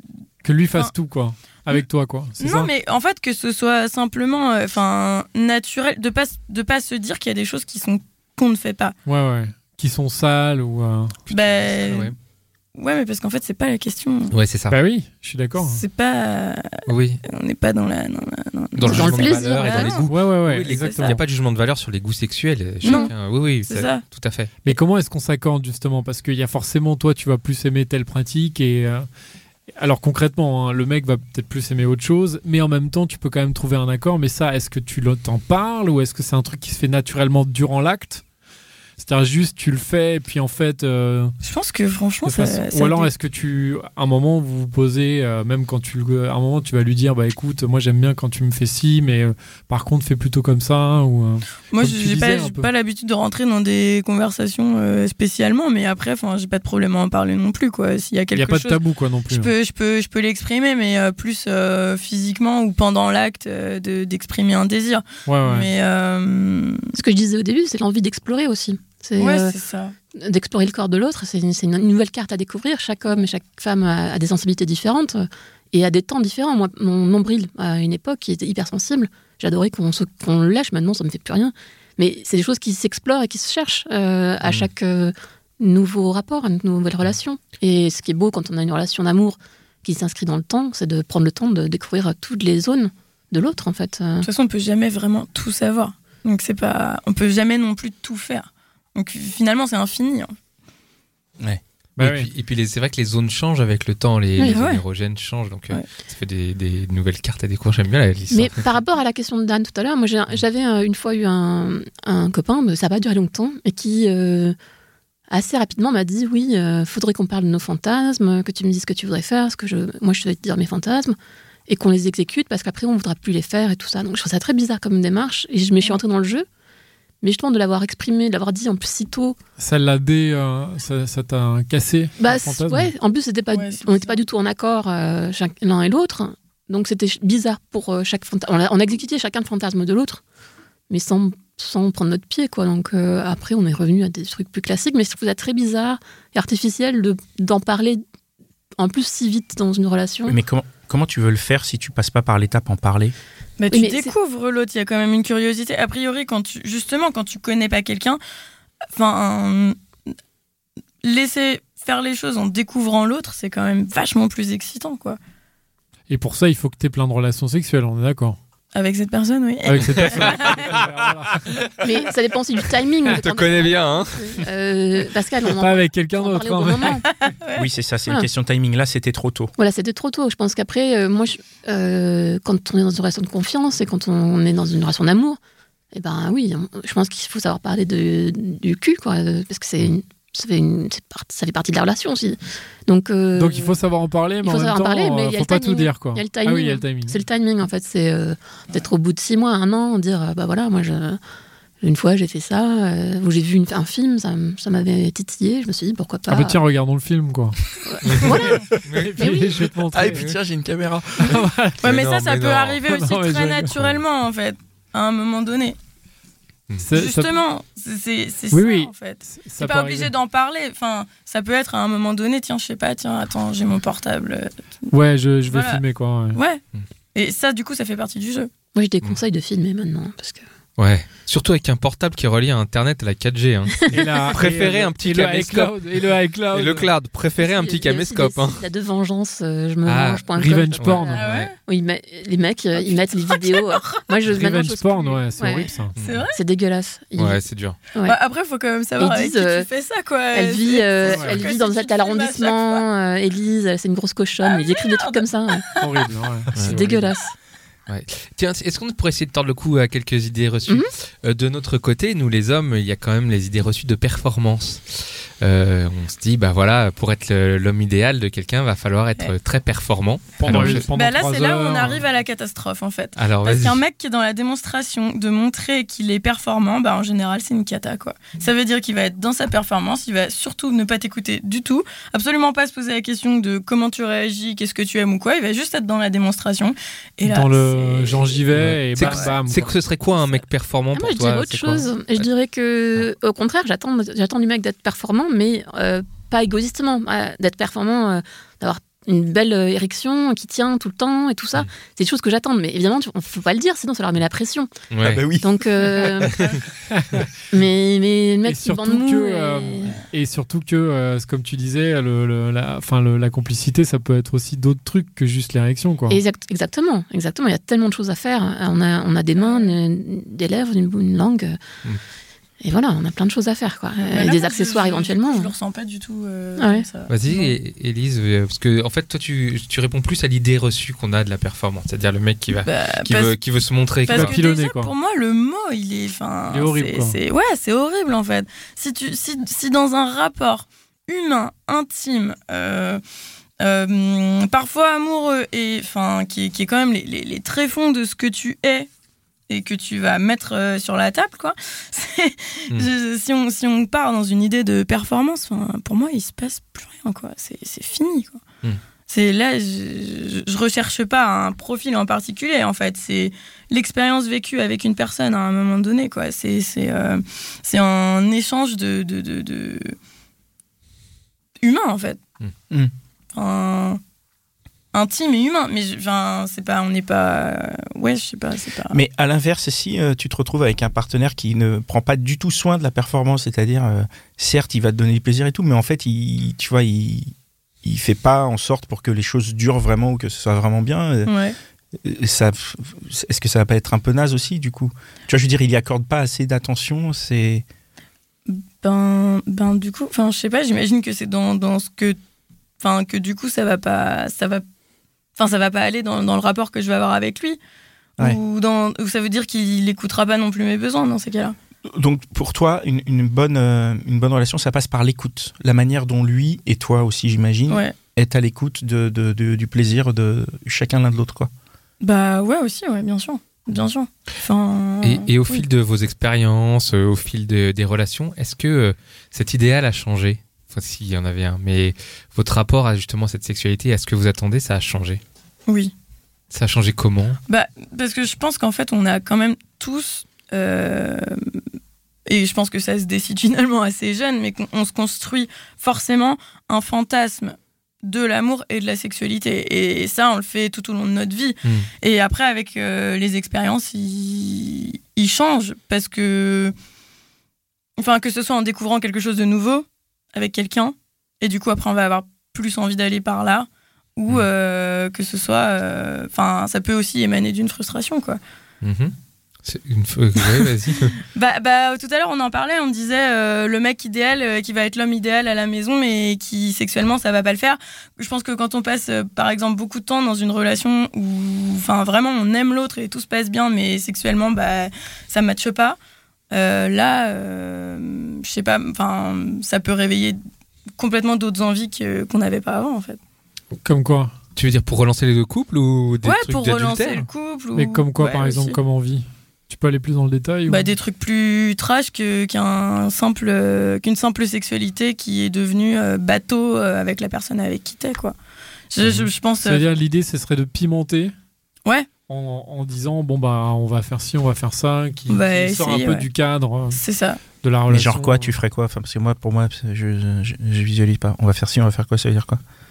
Que lui fasse Enfin, tout, quoi. Avec toi, quoi. C'est Mm. Non, ça mais en fait, que ce soit simplement euh, enfin naturel, de pas, de pas se dire qu'il y a des choses qui sont qu'on ne fait pas. Ouais, ouais. Qui sont sales ou. euh, Ben, ouais. ouais. mais parce qu'en fait, c'est pas la question. Ouais, c'est ça. Bah oui, je suis d'accord. C'est pas. oui. On n'est pas dans la. Dans la- Dans le, Dans le jugement plaisir, de valeur et ouais. dans les Ah goûts. Ouais, ouais, ouais. Oui, les- Il exactement. n'y a pas de jugement de valeur sur les goûts sexuels. euh, Non. chacun- Oui, oui, C'est ça. Tout à fait. Mais comment est-ce qu'on s'accorde, justement Parce qu'il y a forcément, toi, tu vas plus aimer telle pratique et. euh, Alors concrètement, hein, le mec va peut-être plus aimer autre chose, mais en même temps, tu peux quand même trouver un accord. Mais ça, est-ce que tu le- t'en parles ou est-ce que c'est un truc qui se fait naturellement durant l'acte C'est-à-dire juste tu le fais, et puis en fait, euh, Je pense que franchement, De ça, euh, façon- ça ou alors dé- est-ce que tu à un moment vous vous posez euh, même quand tu le- à un moment tu vas lui dire bah écoute moi j'aime bien quand tu me fais ci mais euh, par contre fais plutôt comme ça hein, ou euh, Moi, comme tu j'ai disais pas, un j'ai peu. pas l'habitude de rentrer dans des conversations euh, spécialement, mais après, enfin, j'ai pas de problème à en parler non plus, quoi. S'il y a il quelque y a pas de chose, tabou quoi non plus hein. je peux, je peux, je peux l'exprimer, mais euh, plus euh, physiquement ou pendant l'acte euh, de- d'exprimer un désir. ouais, hein. Ah ouais. Mais euh, Ce que je disais au début, c'est l'envie d'explorer aussi. C'est ouais, euh, c'est ça. d'explorer le corps de l'autre. C'est une, c'est une nouvelle carte à découvrir. Chaque homme et chaque femme a, a des sensibilités différentes euh, et a des temps différents. Moi, mon nombril, à une époque, qui était hypersensible, j'adorais qu'on se- qu'on le lâche. Maintenant, ça me fait plus rien. Mais c'est des choses qui s'explorent et qui se cherchent euh, à Mhm. chaque euh, nouveau rapport, à une nouvelle relation. Et ce qui est beau quand on a une relation d'amour qui s'inscrit dans le temps, c'est de prendre le temps de découvrir toutes les zones de l'autre, en fait. Euh, De toute façon, on peut jamais vraiment tout savoir. Donc c'est pas, on peut jamais non plus tout faire. Donc finalement, c'est infini. hein. Bah et, oui. puis, et puis les- c'est vrai que les zones changent avec le temps, les, Oui, les zones ouais. érogènes changent, donc euh, Ouais. ça fait des, des nouvelles cartes à découvrir. J'aime bien la liste. hein. Mais par rapport à la question de Dan tout à l'heure, moi j'ai- j'avais euh, une fois eu un, un copain, mais ça n'a pas duré longtemps, et qui euh, assez rapidement m'a dit oui, euh, faudrait qu'on parle de nos fantasmes, que tu me dises ce que tu voudrais faire, ce que je, moi je vais te dire mes fantasmes, et qu'on les exécute parce qu'après on ne voudra plus les faire et tout ça. Donc je trouve ça très bizarre comme démarche, et je me suis entrée dans le jeu. Mais justement, de l'avoir exprimé, de l'avoir dit en plus si tôt, ça l'a dé euh, ça ça t'a cassé bah, le c- fantasme ouais, en plus, c'était pas, Ouais, c'est on bizarre. n'était pas du tout en accord euh, chaque- l'un et l'autre. Donc c'était ch- bizarre pour euh, chaque fantasme. On, a- on exécutait chacun le fantasme de l'autre, mais sans, sans prendre notre pied, quoi. Donc euh, après, on est revenu à des trucs plus classiques, mais je trouve ça très bizarre et artificiel de- d'en parler en plus si vite dans une relation. Oui, Mais comment, comment tu veux le faire si tu passes pas par l'étape en parler Bah, Oui, tu mais c'est- découvres l'autre, il y a quand même une curiosité. A priori, quand tu, justement, quand tu connais pas quelqu'un, enfin, euh, laisser faire les choses en découvrant l'autre, c'est quand même vachement plus excitant, quoi. Et pour ça, il faut que tu aies plein de relations sexuelles, on est d'accord. Avec cette personne, oui. Avec cette personne. Mais ça dépend aussi du timing. Je te connais bien, hein Euh, Pascal, on en, Pas avec quelqu'un on en d'autre. parlait au bon hein, mais- moment. Oui, c'est ça, c'est une Ah. Voilà. question de timing. Là, c'était trop tôt. Voilà, c'était trop tôt. Je pense qu'après, euh, moi, je- euh, quand on est dans une relation de confiance et quand on est dans une relation d'amour, eh ben oui, on- je pense qu'il faut savoir parler de, du cul, quoi, euh, parce que c'est une- ça fait, une, c'est part- ça fait partie de la relation aussi. Donc, euh, Donc il faut savoir en parler, mais il faut en même savoir en temps, parler, euh, mais il y a faut le pas timing. tout dire quoi. Il y a le Ah oui, il y a timing. le timing. c'est le timing en fait. C'est euh, peut-être au bout de six mois, un an, dire euh, bah voilà, moi, je- une fois j'ai fait ça, euh, ou j'ai vu une- un film, ça, m- ça m'avait titillé, je me suis dit pourquoi pas. Ah bah tiens, regardons le film quoi. Voilà. Et puis, oui. Ah, je vais te montrer. j'ai une caméra. Ouais, Mais mais, non, ça, ça mais peut non. arriver aussi Non, mais je très rigole. naturellement, en fait, à un moment donné. C'est- ça- Justement, c'est- c'est c'est Oui, ça, oui. en fait. ça T'es peut pas obligé arriver. d'en parler. Enfin, ça peut être à un moment donné, tiens, je sais pas, tiens, attends, j'ai mon portable. Ouais, je, je vais Voilà. filmer quoi. ouais. Ouais. Mm. Et ça, du coup, ça fait partie du jeu. Mm. Moi j'ai des conseils de filmer maintenant parce que Ouais. Surtout avec un portable qui est relié à Internet à la 4G. Hein. Et la- Préférez et- euh, un petit et le caméscope. iCloud, Et le Ah iCloud. Et le cloud, préférez un Il y a- petit il y a aussi caméscope. des hein. sites là de vengeance, euh, je me Ah, venge. point com. Revenge porn. Voilà. Ah ouais Oui, mais les mecs, euh, ils mettent les vidéos. Moi, je maintenant, Revenge j'ose porn, plus. ouais, c'est horrible ça. C'est vrai C'est dégueulasse. Ils- Mm. Ouais, c'est dur. Ouais. Bah, après, faut quand même savoir Ils avec disent, qui euh, tu fais ça, quoi. Elle vit, C'est- euh, c'est sûr elle que vit si dans tu cet te filmes à chaque fois- arrondissement. euh, Élise, c'est une grosse cochonne. ils écrivent des trucs comme ça. ouais. Horrible, ouais. C'est horrible. dégueulasse. Tiens, est-ce qu'on pourrait essayer de tordre le cou à quelques idées reçues Mhm. Euh, De notre côté, nous les hommes, il y a quand même les idées reçues de performance. Euh, on se dit, bah voilà, pour être le- l'homme idéal de quelqu'un, va falloir être euh, très performant. Pendant, Alors, les- je- pendant Bah, là, trois c'est là où on heures. Ah, arrive à la catastrophe, en fait. Alors Parce vas-y. qu'un mec qui est dans la démonstration de montrer qu'il est performant, bah en général c'est une cata quoi. Ça veut dire qu'il va être dans sa performance, il va surtout ne pas t'écouter du tout, absolument pas se poser la question de comment tu réagis, qu'est-ce que tu aimes ou quoi, il va juste être dans la démonstration. Et là, dans le c'est- Jean Givet et C'est bam que- bam. C'est que ce serait quoi un mec performant Ah, pour moi, je toi dirais autre C'est quoi chose. Je dirais que, au contraire, j'attends, j'attends du mec d'être performant, mais euh, pas égoïstement. euh, d'être performant, euh, d'avoir une belle euh, érection qui tient tout le temps et tout ça. Mm. C'est des choses que j'attends. Mais évidemment, il ne faut pas le dire, sinon ça leur met la pression. Ah, Ouais. Ah, bah bah oui. Donc, euh, mais, mais le mec Et qui bande surtout mou. que, et- euh, Et surtout que, euh, c'est comme tu disais, le, le- la, enfin, le- la complicité, ça peut être aussi d'autres trucs que juste l'érection. Quoi. Exact- exactement, exactement. Il y a tellement de choses à faire. Euh, On a, on a des mains, une- des lèvres, une, une langue. Mm. euh, Et voilà, on a plein de choses à faire. Quoi. Bah Et là, moi, des je- accessoires je- éventuellement. Mm, Je, le ressens pas du tout. euh, Ah ouais. comme ça. Vas-y, Non. é- Élise, euh, parce que en fait, toi, tu, tu réponds plus à l'idée reçue qu'on a de la performance, c'est-à-dire le mec qui va, Bah, qui parce- veut, qui veut se montrer. va Parce quoi. que pilonner, déjà, quoi. pour moi, le mot, il est. Enfin, Il est horrible, c'est- quoi. c'est- ouais, c'est horrible en fait. Si, tu, si, si dans un rapport humain, intime, euh, euh, parfois amoureux, et enfin, qui, est- qui est quand même les, les, les tréfonds de ce que tu es et que tu vas mettre euh, sur la table, quoi. c'est- Hmm. je- si, on, si on part dans une idée de performance, enfin, pour moi, il se passe plus rien, quoi. C'est c'est fini, quoi. Hmm. C'est là, je, je- je recherche pas un profil en particulier, en fait. C'est l'expérience vécue avec une personne à un moment donné, quoi. C'est c'est euh, c'est un échange de de, de, de- humain en fait. Mm. Mm. Enfin, intime et humain, mais je- enfin c'est pas, on n'est pas, ouais, je sais pas, c'est pas. Mais à l'inverse, si euh, tu te retrouves avec un partenaire qui ne prend pas du tout soin de la performance, c'est-à-dire, euh, certes, il va te donner du plaisir et tout, mais en fait, il, tu vois, il, il fait pas en sorte pour que les choses durent vraiment ou que ce soit vraiment bien. euh, Ouais. euh, ça, est-ce que ça va pas être un peu naze aussi, du coup Tu vois, je veux dire, il y accorde pas assez d'attention. C'est Ben, ben du coup, enfin je sais pas, j'imagine que c'est dans, dans ce que, enfin que du coup ça va pas, ça va, enfin ça va pas aller dans, dans le rapport que je vais avoir avec lui. Ouais. Ou, dans, ou ça veut dire qu'il écoutera pas non plus mes besoins dans ces cas-là. Donc pour toi, une, une bonne, euh, une bonne relation, ça passe par l'écoute. La manière dont lui et toi aussi, j'imagine, Ouais. est à l'écoute de, de- de- du plaisir de chacun l'un de l'autre. quoi. Bah ouais aussi, ouais, bien sûr. Bien sûr. Enfin, Et, et au Mm. oui. fil de vos expériences, euh, au fil de- des relations, est-ce que euh, cet idéal a changé Enfin, s'il y en avait un, mais votre rapport à justement cette sexualité, à ce que vous attendez, ça a changé Oui. Ça a changé comment Bah, parce que je pense qu'en fait, on a quand même tous, euh, et je pense que ça se décide finalement assez jeune, mais qu'on on se construit forcément un fantasme de l'amour et de la sexualité. Et ça, on le fait tout au long de notre vie. Hmm. Et après, avec euh, les expériences, il, il change parce que, enfin, que ce soit en découvrant quelque chose de nouveau avec quelqu'un, et du coup après on va avoir plus envie d'aller par là, ou Hmm. Mhm. euh, que ce soit, euh, enfin, ça peut aussi émaner d'une frustration, quoi. Mhm. C'est une fois que ouais, vas-y. Bah, bah, tout à l'heure on en parlait, on disait euh, le mec idéal euh, qui va être l'homme idéal à la maison, mais qui sexuellement ça va pas le faire. Je pense que quand on passe euh, par exemple beaucoup de temps dans une relation où, enfin, vraiment on aime l'autre et tout se passe bien, mais sexuellement bah ça matche pas. euh, là, euh, je sais pas, enfin, ça peut réveiller complètement d'autres envies que- qu'on n'avait pas avant en fait. Comme quoi Tu veux dire pour relancer les deux couples ou des ouais, trucs pour relancer d'adultère le couple. Ou... Mais comme quoi, Ouais, par exemple, aussi. comme envie Tu peux aller plus dans le détail ou- Bah, des trucs plus trash que- qu'un simple, euh, qu'une simple sexualité qui est devenue euh, bateau euh, avec la personne avec qui t'es, quoi. Je, je, je pense. euh, C'est-à-dire, l'idée, ce serait de pimenter. Ouais. En, en disant, bon, bah, on va faire ci, on va faire ça, qui, On va qui sort un essayer, peu ouais. du cadre euh, C'est ça. de la relation. Mais Oh, genre quoi, tu ferais quoi enfin, Parce que moi, pour moi, je, je, je visualise pas. On va faire ci, on va faire quoi, ça veut dire quoi